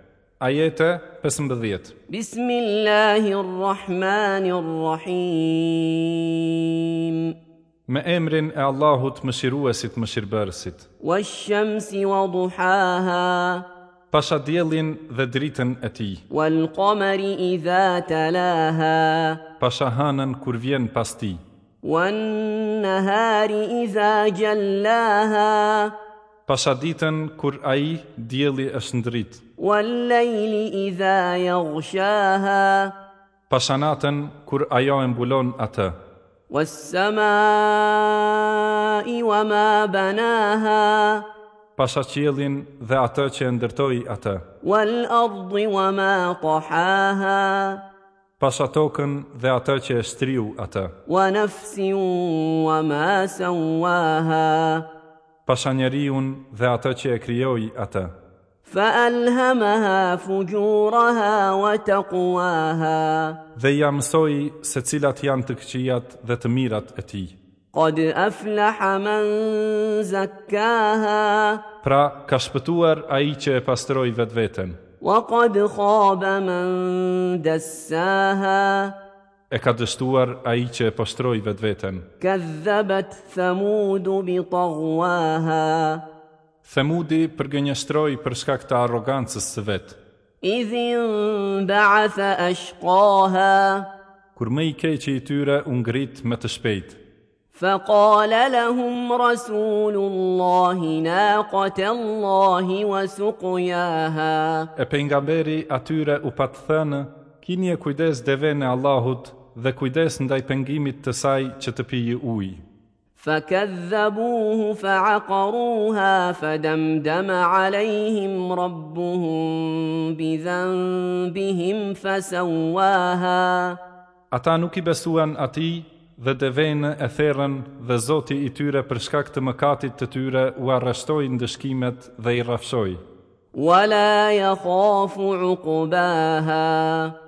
ajete 15. بسم الله الرحمن الرحيم Me emrin e Allahut më shiruesit më shirëbërësit, والشمس وضحاها pasha djelin dhe dritën e ti, والقمر إذا تلاها pasha hanën kur vjen pas ti, والنهار إذا جلاها pasha ditën kur aji djeli është ndrit, والليل إذا يغشاها pasha natën kur ajo e mbulon atë, والسماء وما بناها pasha qjelin dhe atë që e ndërtoj atë, والأرض وما طحاها pasha tokën dhe atë që e shtriu atë, ونفس وما سواها pasha njeriun dhe atë që e kryoj atë, فألهمها فجورها وتقواها dhe ja mësoj se cilat janë të këqijat dhe të mirat e ti. قد أفلح من زكاها Pra, ka shpëtuar a i që e pastroj vetë vetën, وقد خاب من دساها e ka dështuar a i që e pastroj vetë vetën. كذبت ثمود بطغواها Themudi përgënjështroj për shkak të arrogancës së vetë, إذ انبعث أشقاها kur më i keqi i tyre u ngrit me të shpejt. فقال لهم رسول الله ناقة الله وسقياها E pejgamberi atyre u patë thënë, kini e kujdes devën e Allahut dhe kujdes ndaj pengimit të saj që të pijë ujë. فكذبوه فعقروها فدمدم عليهم ربهم بذنبهم فسواها Ata nuk i besuan ati dhe devenë e therën dhe zoti i tyre për shkak të mëkatit të tyre u arreshtoi ndëshkimet dhe i rafshoi, ولا يخاف عقباها